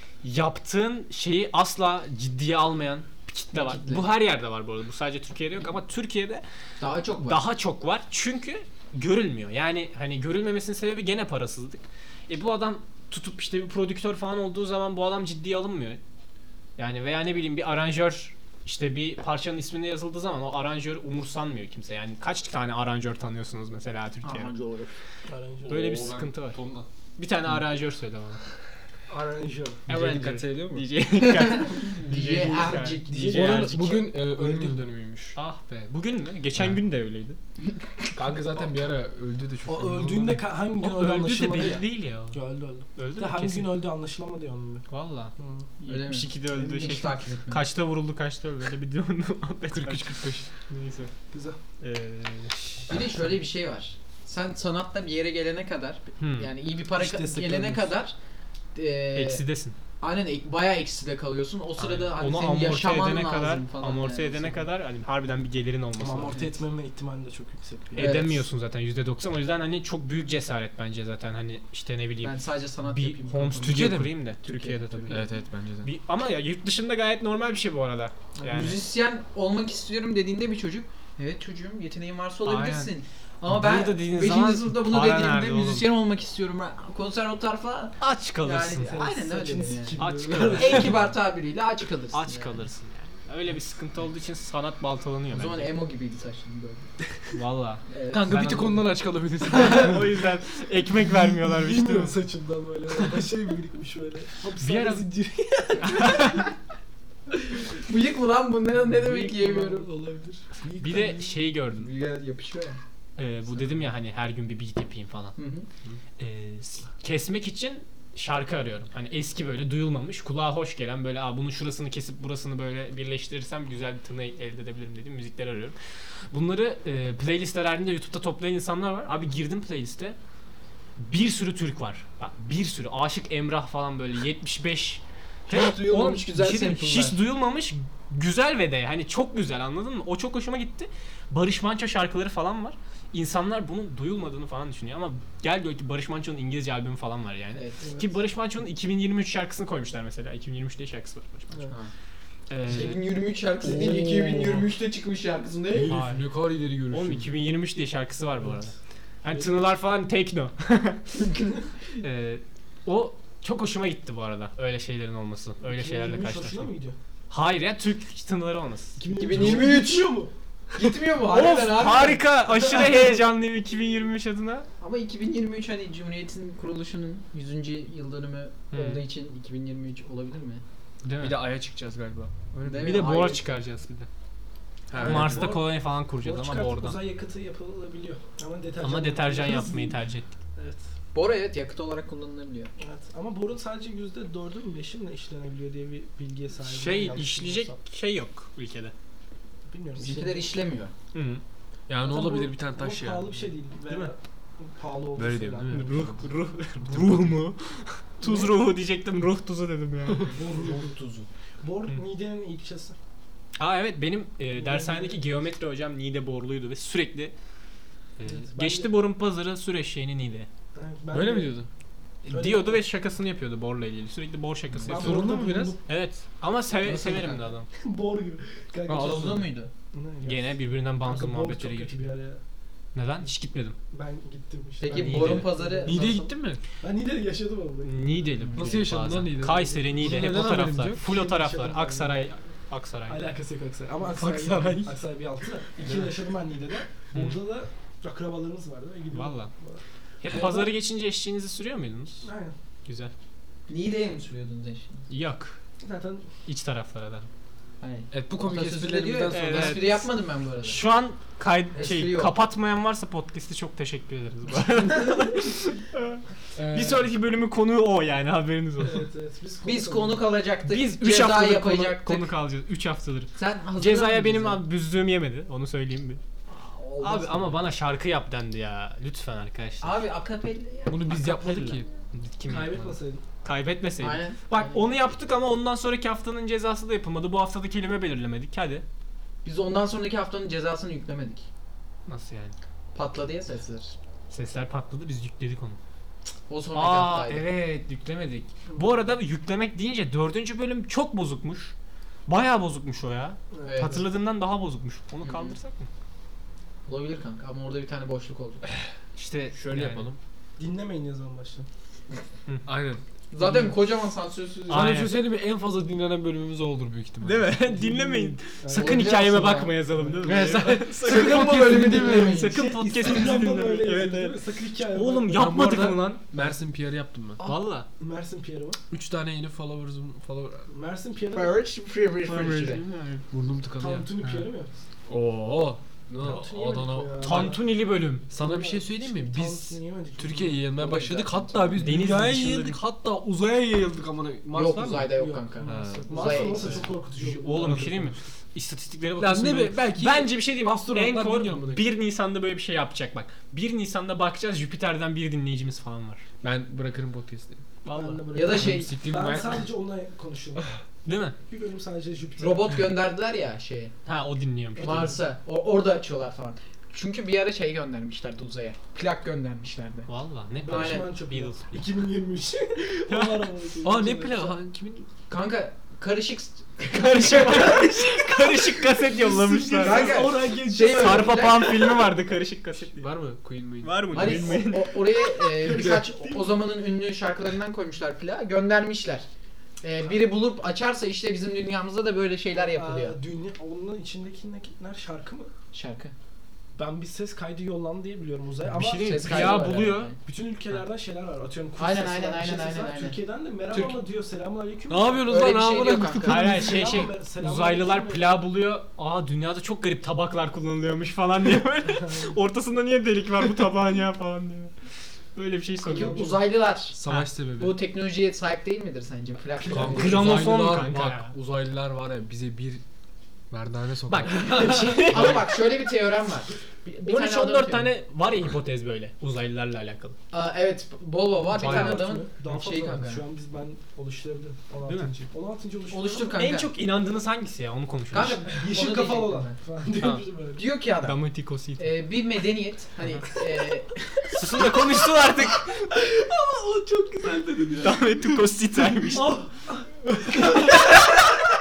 Yaptığın şeyi asla ciddiye almayan bir kitle var. kitle. Bu her yerde var bu arada. Bu sadece Türkiye'de yok ama Türkiye'de Daha çok var. daha çok var. Çünkü görülmüyor. Yani hani görülmemesinin sebebi gene parasızlık. E bu adam tutup işte bir prodüktör falan olduğu zaman bu adam ciddiye alınmıyor. Yani veya ne bileyim bir aranjör işte bir parçanın ismine yazıldığı zaman o aranjör umursanmıyor kimse. Yani kaç tane aranjör tanıyorsunuz mesela Türkiye'de? Aman doğru. Aranjör. Böyle bir Oo, ben sıkıntı var. Tonla. Bir tane aranjör söyle bana. Aranjör. Aranjör. Dikkat ediyor mu? DJ Dikkat. DJ Ercik. DJ Onun- Ercik. Bugün e, ölüm yıl dönümüymüş. Ah be. Bugün mü? Geçen gün de öyleydi. Kanka zaten bir ara öldü de çok. O önemli öldüğünde olmadı. ka- hangi gün O öldü öldü de anlaşılmadı ya. belli değil ya. Ya Öldü öldü. Öldü Bir mü? de hangi gün Kesin. öldü anlaşılamadı ya onun. bir. Valla. Hı. Öyle mi? 72'de öldü. Hiç Şey, takip etmiyorum. Kaçta vuruldu kaçta öldü öyle bir diyorum. 43 45. Neyse. Güzel. Ee, Bir de şöyle bir şey var. Sen sanatta bir yere gelene kadar hmm. yani iyi bir para Hiç ka- gelene desteklenmiyorsun. kadar e, Eksidesin. aynen ek, bayağı ekside kalıyorsun. O sırada hani Onu senin amorti yaşaman edene lazım kadar, falan. amorti yani. edene kadar hani harbiden bir gelirin olması Ama lazım. amorti etmeme ihtimali de çok yüksek. Evet. Edemiyorsun zaten %90. O yüzden hani çok büyük cesaret bence zaten hani işte ne bileyim Ben sadece sanat bir yapayım. home Türkiye'de studio mi? kurayım da Türkiye'de tabii. Evet evet bence de. Bir, ama ya yurt dışında gayet normal bir şey bu arada. Yani. Müzisyen olmak istiyorum dediğinde bir çocuk Evet çocuğum yeteneğin varsa olabilirsin. Ama Burada ben dediğiniz 5. zaman sınıfta bunu para nerede dediğimde oğlum? müzisyen olmak istiyorum. Ben Konser o tarafa Aç kalırsın. Yani- Aynen öyle Saçını yani. sikeyim Aç böyle. kalırsın. en kibar tabiriyle aç kalırsın. Aç yani. kalırsın yani. Öyle bir sıkıntı olduğu için sanat baltalanıyor O zaman bence. emo gibiydi saçların böyle. Valla. Evet. Kanka Ben bir tık anladım. ondan aç kalabilirsin. o yüzden ekmek vermiyorlar işte. Bilmiyorum saçından böyle. Orada şey birikmiş böyle. Hapishane ara- zinciri. Bıyık mı lan bu ne, ne demek yiyemiyorum. Olabilir. Bir de şeyi gördüm. Bıyığa yapışıyor ya. Ee, bu dedim ya hani her gün bir beat yapayım falan. Hı hı. Ee, s- kesmek için şarkı arıyorum. Hani eski böyle duyulmamış, kulağa hoş gelen böyle Aa, bunun şurasını kesip burasını böyle birleştirirsem güzel bir tını elde edebilirim dediğim müzikler arıyorum. Bunları e, playlistler halinde YouTube'da toplayan insanlar var. Abi girdim playliste. Bir sürü Türk var. Bak bir sürü. Aşık Emrah falan böyle 75 Hiç duyulmamış Oğlum, güzel bir şey diyeyim, sample'lar. Hiç duyulmamış güzel ve de hani çok güzel anladın mı? O çok hoşuma gitti. Barış Manço şarkıları falan var. İnsanlar bunun duyulmadığını falan düşünüyor ama gel gör ki Barış Manço'nun İngilizce albümü falan var yani. Evet. Ki Barış Manço'nun 2023 şarkısını koymuşlar mesela. 2023 diye şarkısı var Barış Manço'nun. Ee, 2023 şarkısı Oo. değil 2023'te çıkmış şarkısı değil. Hayır. Elif ne kadar ileri görüşün. Oğlum 2023 diye şarkısı var bu arada. Hani tınılar falan tekno. Ee, o çok hoşuma gitti bu arada. Öyle şeylerin olması. Öyle şeylerle 2023 hoşuna karşılaşmak. mı gidiyor? Hayır ya Türk tınıları olması. 2023. Gidiyor mu? Gitmiyor mu? Of Harbiden abi. harika. Aşırı heyecanlıyım 2023 adına. Ama 2023 hani Cumhuriyet'in kuruluşunun 100. yıl dönümü Hı. olduğu için 2023 olabilir mi? Değil mi? Bir de Ay'a çıkacağız galiba. Öyle değil Değil mi? mi? Bir de Hayır. bora çıkaracağız bir de. Ha, Mars'ta Bor- koloni falan kuracağız Bor ama çıkartıp bordan. uzay yakıtı yapılabiliyor. Ama deterjan, Ama deterjan yapılıyor. yapmayı tercih ettik. Evet. Bora evet yakıt olarak kullanılabiliyor. Evet. Ama borun sadece %4'ü mü 5'i mi işlenebiliyor diye bir bilgiye sahibim. Şey Yanlış işleyecek bilmiyorsam. şey yok ülkede. Bilmiyorum. Bir şey- şeyler işlemiyor. Hı -hı. Yani Zaten olabilir bu- bir tane taş bu ya. pahalı bir şey değil. Değil mi? Bu Pahalı olduğu Böyle diyorum değil mi? Ruh, ruh, ruh mu? Tuz ruhu diyecektim, ruh tuzu dedim ya. Bor, bor tuzu. Bor midenin ilçesi. Aa evet benim e, dershanedeki geometri hocam Niğde borluydu ve sürekli e, ben geçti de- borun pazarı süreç şeyini Niğde. Yani ben Böyle de- mi diyordun? Öyle Diyordu mi? ve şakasını yapıyordu borla ilgili. Sürekli bor şakası Ben yapıyordu. Zorunda borda mı biraz? bulundum. Evet ama seve- Nasıl severim yani? de adam. Bor gibi. Kanka, Aa, çok- Alonso Alonso muydu? Ne ya? Gene birbirinden Kanka, bağımsız bor muhabbetlere çok kötü giriyor. bir yer ya. Neden? Hiç gitmedim. Ben gittim işte. Peki Ben Niğde- borun pazarı Niğde'ye nasıl- gittin mi? Ben Niğde'de yaşadım ama. Niğde'li. Nasıl yaşadın bazen. lan Niğde'de? Kayseri, Niğde. Hep Neden o taraflar. haberim yok? Full o taraflar. Yaşadım ben. Aksaray. Aksaray. Alakası yok Aksaray. Ama Aksaray, Aksaray. Aksaray bir altı da. İki yıl yaşadım ben Niğde'de. Burada da akrabalarımız vardı ve gidiyorduk. Valla. Hep pazarı geçince eşliğinizi sürüyor muydunuz? Aynen. Güzel. Niğde'ye mi sürüyordunuz eşini? Yok. Zaten İç taraflara da. Hayır. Evet bu komik Atasözü de diyor esprilerimizden ya. sonra. Evet. Espri yapmadım ben bu arada. Şu an kay- Espri şey, yok. kapatmayan varsa podcast'i çok teşekkür ederiz. bu arada. Ee, bir sonraki bölümün konuğu o yani haberiniz olsun. evet, evet, biz konuk Biz olduk. konuk alacaktık. Biz 3 ceza haftadır konu, yapacaktık. konuk alacağız. 3 haftadır. Sen hazırlan Cezaya mı benim bize? abi büzdüğüm yemedi. Onu söyleyeyim bir. Aa, olmaz Abi mı? ama bana şarkı yap dendi ya. Lütfen arkadaşlar. Abi akapella ya. Bunu biz yapmadık ki. Kim yapmadı? Kaybetmeseydin. Kaybetmeseydim. Aynen. Bak Aynen. onu yaptık ama ondan sonraki haftanın cezası da yapılmadı. Bu haftada kelime belirlemedik. Hadi. Biz ondan sonraki haftanın cezasını yüklemedik. Nasıl yani? Patladı ya sesler. Sesler patladı biz yükledik onu. O sonraki Aa haftaydı. evet yüklemedik. Bu arada yüklemek deyince dördüncü bölüm çok bozukmuş. Bayağı bozukmuş o ya. Evet. Hatırladığımdan daha bozukmuş. Hı Onu hı. kaldırsak mı? Olabilir kanka ama orada bir tane boşluk oldu. İşte Şöyle yani. yapalım. Dinlemeyin ne zaman başlayın. Aynen. Zaten kocaman sansürsüz. Aynen. Sana bir şey söyleyeyim mi? En fazla dinlenen bölümümüz o olur büyük ihtimalle. Değil mi? Dinlemeyin. Sakın Olacak hikayeme aslında. bakma yazalım değil mi? Evet, sakın bu podcast'ı bölümü dinlemeyin. dinlemeyin. Sakın podcast'ı Instagram'dan öyle dinlemeyin. yazıyor, Evet değil mi? evet. Sakın hikaye. Oğlum bu yapmadık arada- mı lan? Mersin PR yaptım ben. Valla. Mersin Pierre'ı mı? 3 tane yeni followers'ım follower Mersin Pierre'ı mı? Birch Free burnum tıkanıyor. Tantuni Ha. Pierre'ı mı? yaptın? Oo. Ne Tantuni yemedik mi Adana. ya? Tantunili bölüm. Sana bir şey söyleyeyim mi? Biz Tantuni yemedik. Türkiye'ye yayılmaya başladık. Hatta biz Deniz dünyaya dışında yayıldık. Hatta uzaya yayıldık amına. Yok Mars'tan mı? uzayda yok kanka. Mars'ta- Ha. Mars'ta Uzay- olsa çok korkutucu olur. Oğlum bir şey diyeyim mi? İstatistiklere Lan bakıyorsun. ne böyle- be? Belki Bence bir şey diyeyim. Astronotlar Encore bilmiyor amına. 1 Nisan'da böyle bir şey yapacak bak. 1 Nisan'da bakacağız Jüpiter'den bir dinleyicimiz falan var. ben bırakırım podcast'i. Vallahi. Ben de Ya da böyle- şey, Siktiğim Ben ben sadece onunla konuşuyorum. Değil mi? Bir bölüm sadece Jüpiter. Robot gönderdiler ya şeye. Ha o dinliyormuş. Mars'a. O, orada açıyorlar falan. Çünkü bir ara şey göndermişlerdi uzaya. Plak göndermişlerdi. Valla ne Barış Aynen. Manço. Beatles. 2023. Onlar ama. Aa ne plan? Ha, kimin? Kanka karışık s- karışık karışık kaset yollamışlar. Kanka, Oraya geç. şey Sarpa öğrendiler. Pan filmi vardı karışık kaset diye. Var mı? Queen Queen. Var mı? Hani Bilmiyorum. o- oraya e, birkaç o zamanın ünlü şarkılarından koymuşlar plağı göndermişler. E, biri bulup açarsa işte bizim dünyamızda da böyle şeyler yapılıyor. Aa, Dünya, onun içindekiler şarkı mı? Şarkı. Ben bir ses kaydı yollandı diye biliyorum uzaya ama Bir şey diyeyim. ses kaydı var Plağı yani. buluyor. bütün ülkelerden şeyler var. Atıyorum Kurs Aynen, sesi aynen, var, bir şey aynen, sesi var. aynen, aynen. Türkiye'den de merhaba Türk- diyor selamun aleyküm. Ne yapıyorsunuz Öyle lan bir şey amına? diyor kanka. Hayır hayır, şey şey Selam- selam- uzaylılar selam- plağı buluyor. Aa dünyada çok garip tabaklar kullanılıyormuş falan diye böyle. Ortasında niye delik var bu tabağın ya falan diye. Böyle bir şey Peki soruyor. uzaylılar Savaş sebebi. bu teknolojiye sahip değil midir sence plak? Kanka, Gramofon uzaylılar kanka Bak ya. uzaylılar var ya bize bir Merdane sokak. Bak Ama bak şöyle bir teorem var. Bir- bir tane adamın 13-14 tane var ya hipotez böyle uzaylılarla alakalı. Aa, evet Bolva var bir Bayağı. tane adamın Daha şeyi fazla var. kanka. Şu an biz ben oluşturabilirim. 16. Değil mi? 16. oluşturabilirim. Oluştur kanka. En çok inandığınız hangisi ya onu konuşuyoruz. Kanka, Yeşil onu kafalı diyecektim olan. Falan diyorum böyle. ben. Diyor ki adam Damatikosit. e, bir medeniyet hani e, Susun da konuşsun artık. O çok güzel dedin ya. Damatikosit Ah!